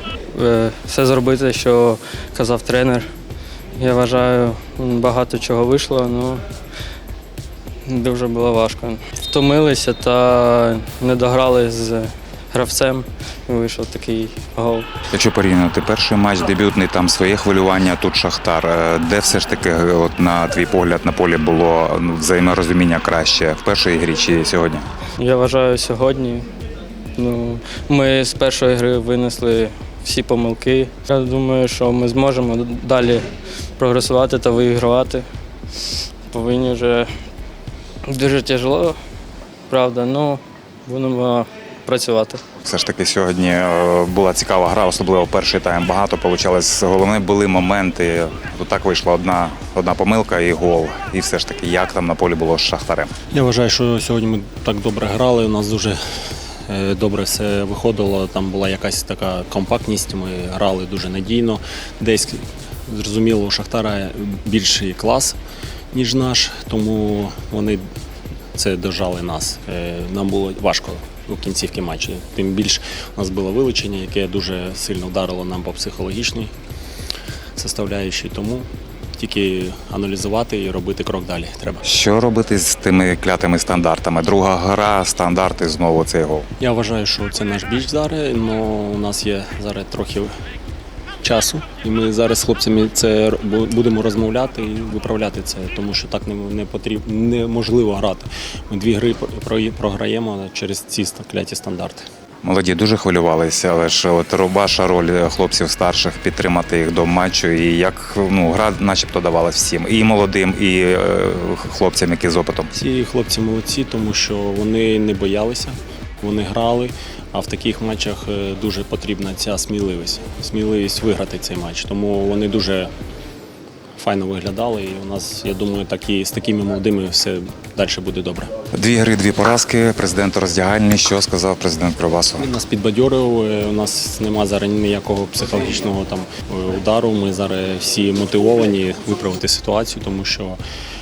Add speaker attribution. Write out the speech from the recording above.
Speaker 1: е, все зробити, що казав тренер. Я вважаю, багато чого вийшло, але дуже було важко. Втомилися та не дограли з гравцем. Вийшов такий гол.
Speaker 2: Якщо порівняти перший матч, дебютний, там своє хвилювання, тут Шахтар. Е, Де все ж таки, е, от на твій погляд, на полі було ну, взаєморозуміння краще в першій грі чи сьогодні?
Speaker 1: Я вважаю, сьогодні ну, ми з першої гри винесли всі помилки. Я думаю, що ми зможемо далі прогресувати та вигравати. Повинні вже дуже тяжело, правда, але будемо працювати.
Speaker 2: Все ж таки сьогодні е, була цікава гра, особливо перший тайм. Багато получалось. Головне були моменти. Тут так вийшла одна, одна помилка і гол. І все ж таки, як там на полі було з Шахтарем?
Speaker 3: Я вважаю, що сьогодні ми так добре грали. У нас дуже е, добре все виходило. Там була якась така компактність. Ми грали дуже надійно. Десь зрозуміло, у Шахтара більший клас, ніж наш, тому вони це дожали нас. Е, Нам було важко у кінцівки матчу. Тим більше у нас було вилучення, яке дуже сильно вдарило нам по психологічній составляючій. Тому тільки аналізувати і робити крок далі треба.
Speaker 2: Що робити з тими клятими стандартами? Друга гра, стандарти знову цей гол.
Speaker 3: Я вважаю, що це наш біч зараз, але у нас є зараз трохи часу, і ми зараз з хлопцями це будемо розмовляти і виправляти це, тому що так не, не потрібно неможливо грати. Ми дві гри про- програємо через ці кляті стандарти.
Speaker 2: Молоді дуже хвилювалися, але ж от ваша роль хлопців старших підтримати їх до матчу. І як ну гра, начебто, давалась всім і молодим, і е, хлопцям, які з опитом.
Speaker 3: Ці хлопці молодці, тому що вони не боялися, вони грали. А в таких матчах е, дуже потрібна ця сміливість, сміливість виграти цей матч. Тому вони дуже файно виглядали. І у нас, я думаю, такі, з такими молодими все далі буде добре.
Speaker 2: Дві гри, дві поразки. Президент роздягальні. Що сказав президент Кривбасу?
Speaker 3: Він нас підбадьорив. е, У нас нема зараз ніякого психологічного там е, удару. Ми зараз всі мотивовані виправити ситуацію, тому що